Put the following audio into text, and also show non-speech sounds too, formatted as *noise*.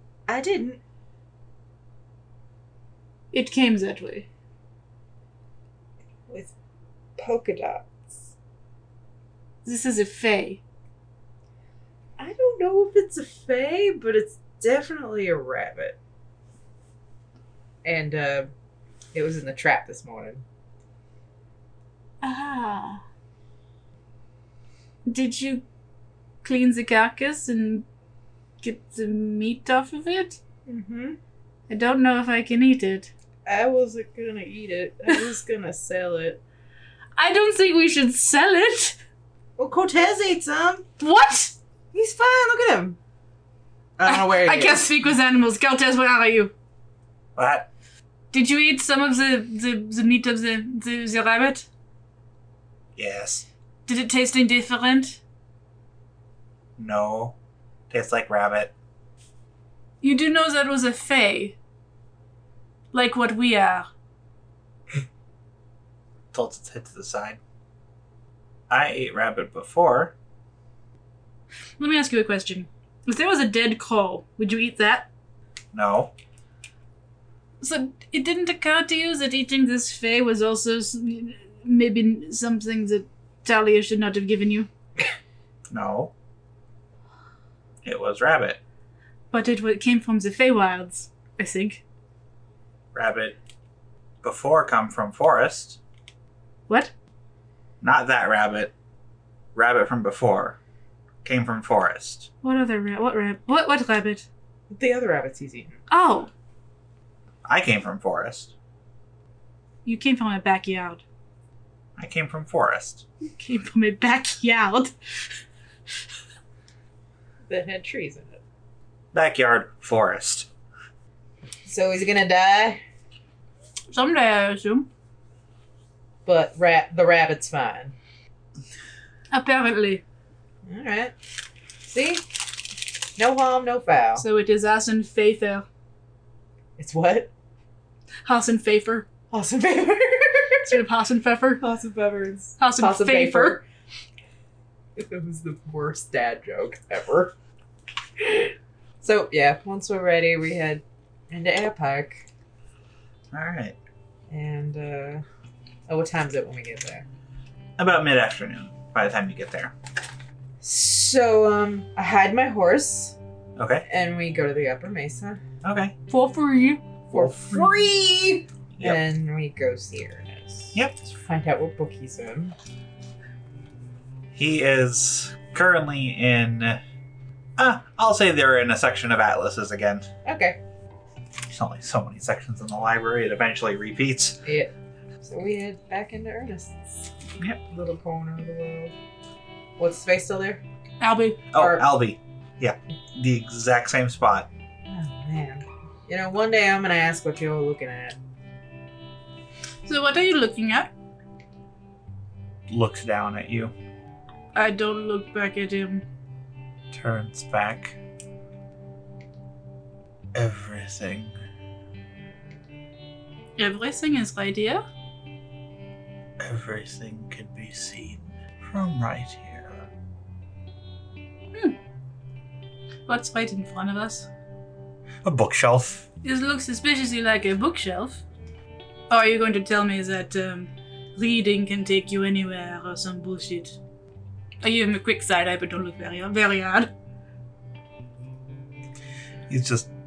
I didn't. It came that way. With polka dots. This is a fey. I don't know if it's a fae, but it's definitely a rabbit. And uh, it was in the trap this morning. Ah. Did you clean the carcass and get the meat off of it? Mm-hmm. I don't know if I can eat it. I wasn't gonna eat it. I was gonna sell it. I don't think we should sell it. Well, Cortez ate some. What? He's fine. Look at him. I don't know where he *laughs* I is. can't speak with animals. Cortez, where are you? What? Did you eat some of the, the, the meat of the, the, the rabbit? Yes. Did it taste any different? No. Tastes like rabbit. You do know that was a fae. Like what we are. Tilts its head to the side. I ate rabbit before. Let me ask you a question. If there was a dead crow, would you eat that? No. So it didn't occur to you that eating this fae was also s- maybe something that Talia should not have given you? No. It was rabbit. But it wa- came from the Feywilds, I think. Rabbit before come from forest. What? Not that rabbit. Rabbit from before came from forest. What other ra- what rab- what what rabbit? The other rabbits he's eaten. Oh, I came from forest. you came from my backyard. I came from forest. You came from my backyard. *laughs* That had trees in it. Backyard forest. So he's gonna die, Someday, I assume. but ra- the rabbit's fine. Apparently. All right. See, no harm, no foul. So it is us and Faither. it's what? House and Fafer. Awesome *laughs* favor. Instead of House and Pfeffer. House of Peppers. House and House of Fafer. Paper. It was the worst dad joke ever. So yeah, once we're ready, we head into Airpac, All right. and uh, oh, what time is it when we get there? About mid afternoon by the time you get there. So um, I hide my horse, Okay. and we go to the Upper Mesa Okay. For free. for free, Oh, Yep. and we go see Ernest. Yep. To find out what book he's in. He is currently in. Uh, I'll say they're in a section of atlases again. Okay. There's only so many sections in the library, it eventually repeats. Yeah. So we head back into Ernest's Yep. little corner of the world. What's space still there? Albie. Oh, Or- Alvy. Yeah, the exact same spot. Oh man. You know, one day I'm gonna ask what you're looking at. So what are you looking at? Looks down at you, I don't look back at him. turns back. Everything. Everything is right here. Everything can be seen from right here. What's right in front of us? A bookshelf. This looks suspiciously like a bookshelf. Or are you going to tell me that um, reading can take you anywhere or some bullshit? I give him a quick side eye, but don't look very very hard. He's just